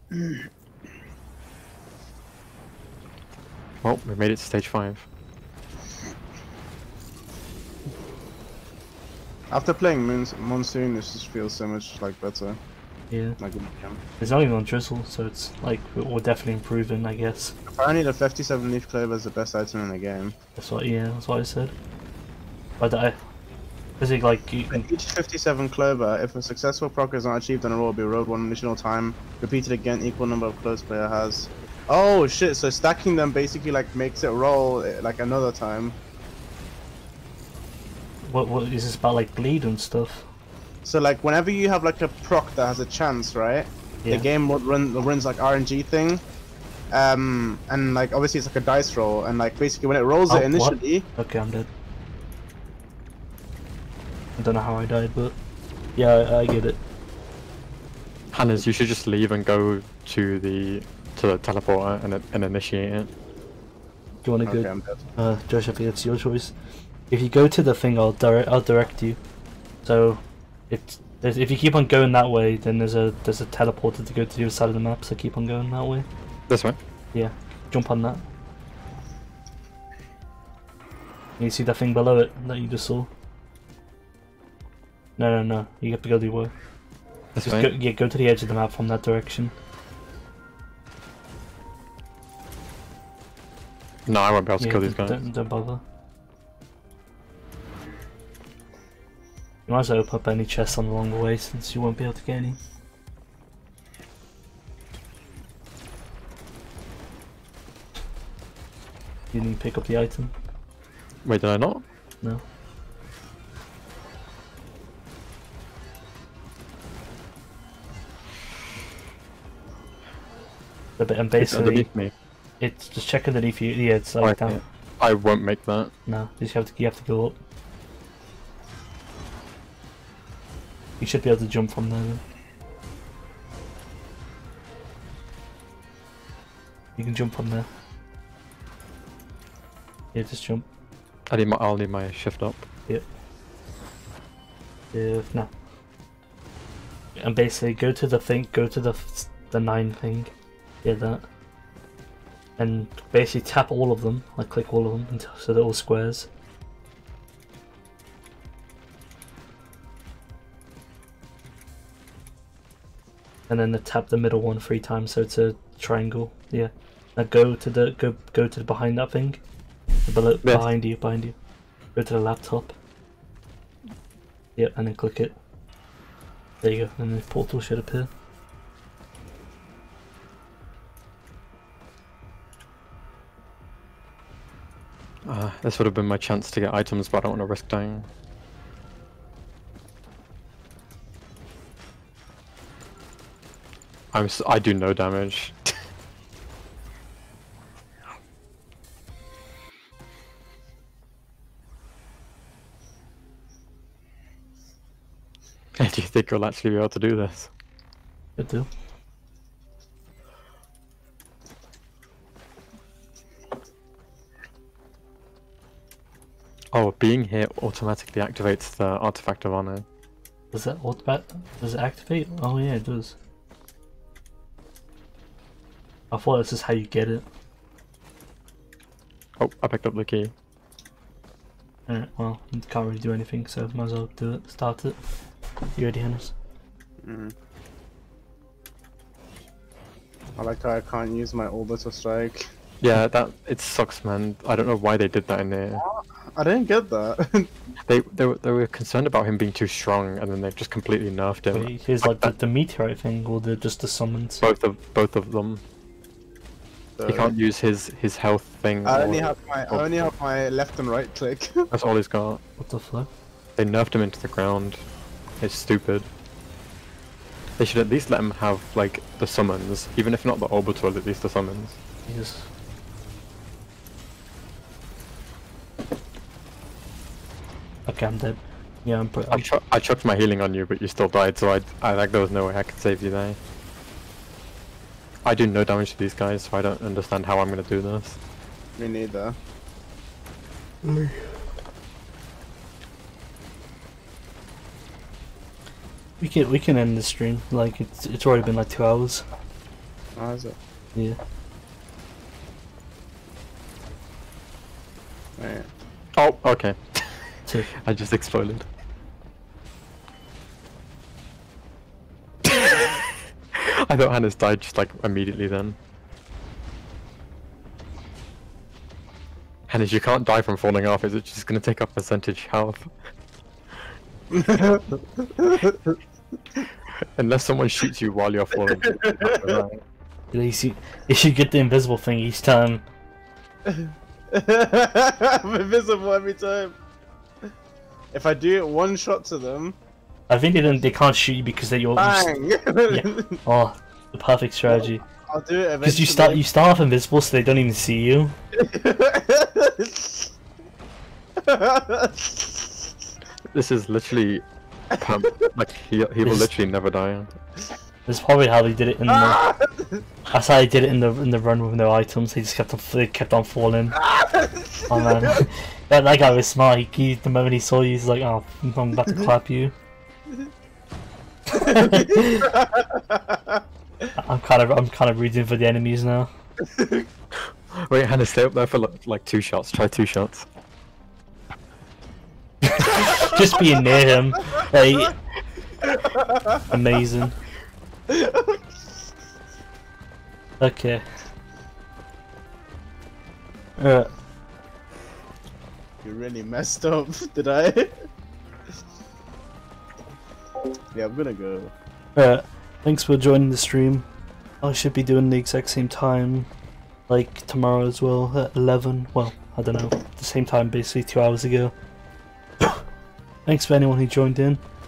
well, we made it to stage five. After playing Moons Monsoon, this just feels so much like better. Yeah. Like, yeah. It's not even on drizzle, so it's like we're definitely improving, I guess. Apparently, the 57 leaf clover is the best item in the game. That's what. Yeah, that's what I said. But I. Is it like you Each 57 clover, if a successful proc is not achieved on a roll, will be rolled one additional time, repeated again, equal number of close player has. Oh shit! So stacking them basically like makes it roll eh, like another time. what what is this about like bleed and stuff? So like whenever you have like a proc that has a chance, right? Yeah. The game would run the runs like RNG thing. Um, and like obviously it's like a dice roll, and like basically when it rolls Oh, it what? initially, Okay, I'm dead. I don't know how I died, but yeah, I, I get it. Hannes, you should just leave and go to the to the teleporter and and initiate it. Do you want to okay, go? I'm. Uh, Josh, I think it's your choice. If you go to the thing, I'll direct. I'll direct you. So, it's if you keep on going that way, then there's a there's a teleporter to go to the other side of the map. So keep on going that way. This one? Yeah, jump on that. You see that thing below it that you just saw? No, no, no. You have to go the other way. This Just way. go, yeah, go to the edge of the map from that direction. No, I won't be able to yeah, kill these guys. Don't, don't bother. You might as well open up any chests on along the way since you won't be able to get any. You didn't pick up the item? Wait, did I not? No. A bit, and It's basically, me. it's just check underneath you. Yeah, it's like Okay. down. I won't make that. No, you just have to you have to go up. You should be able to jump from there. Then. You can jump from there. Yeah, just jump. I need my. I'll need my shift up. Yep. Yeah, no. And basically, go to the thing. Go to the the nine thing. Yeah, that. And basically tap all of them. Like click all of them until so they're all squares. And then the tap the middle one three times so it's a triangle. Yeah. Now go to the go go to the behind that thing. Below, Yes. behind you, behind you. Go to the laptop. Yep, and then click it. There you go, and the portal should appear. Uh, this would have been my chance to get items, but I don't want to risk dying. I'm s I do no damage. do you think you'll actually be able to do this? Good do. Oh, being here automatically activates the artifact of honor. Does that automat does it activate? Oh yeah, it does. I thought this is how you get it. Oh, I picked up the key. Alright, well, you can't really do anything, so might as well do it. Start it. You ready, Hannes? Mm. I like how I can't use my orbital strike. Yeah, that it sucks, man. I don't know why they did that in there. I didn't get that. They they were, they were concerned about him being too strong, and then they just completely nerfed him. Wait, Here's like the, the meteorite thing, or the just the summons. Both of both of them. He can't use his his health thing. I only have my I only have my left and right click. That's all he's got. What the fuck? They nerfed him into the ground. It's stupid. They should at least let him have like the summons, even if not the orbital, at least the summons. Jesus. Okay, I'm dead. Yeah, I'm. Pre- I, chu- I chucked my healing on you, but you still died, so I, I like there was no way I could save you there. I do no damage to these guys, so I don't understand how I'm gonna do this. Me neither. We can we can end the stream. Like it's it's already been like two hours. How is it? Yeah. Right. Oh, okay. I just exploded. I thought Hannes died just like immediately then. Hannes, you can't die from falling off, is it just gonna take up percentage health? Unless someone shoots you while you're falling. You, know, you you should get the invisible thing each time. I'm invisible every time. If I do it one shot to them, I think they don't. They can't shoot you because they you're. bang! Oh, the perfect strategy. I'll do it eventually. Because you start you start off invisible, so they don't even see you. This is literally pump. like he, he will literally never die. That's probably how they did it in the. Ah! That's how they did it in the in the run with no items. They just kept on they kept on falling. Ah! oh man, that, that guy was smart. He, he the moment he saw you, he's like, "Oh, I'm about to clap you." I'm kind of I'm kind of rooting for the enemies now. Wait, Hannah, stay up there for like, like two shots. Try two shots. Just being near him, like, amazing. Okay. Uh, You really messed up, did I? yeah, I'm gonna go. uh, thanks for joining the stream. I should be doing the exact same time, like tomorrow as well at 11. Well, I don't know, the same time basically two hours ago. thanks for anyone who joined in,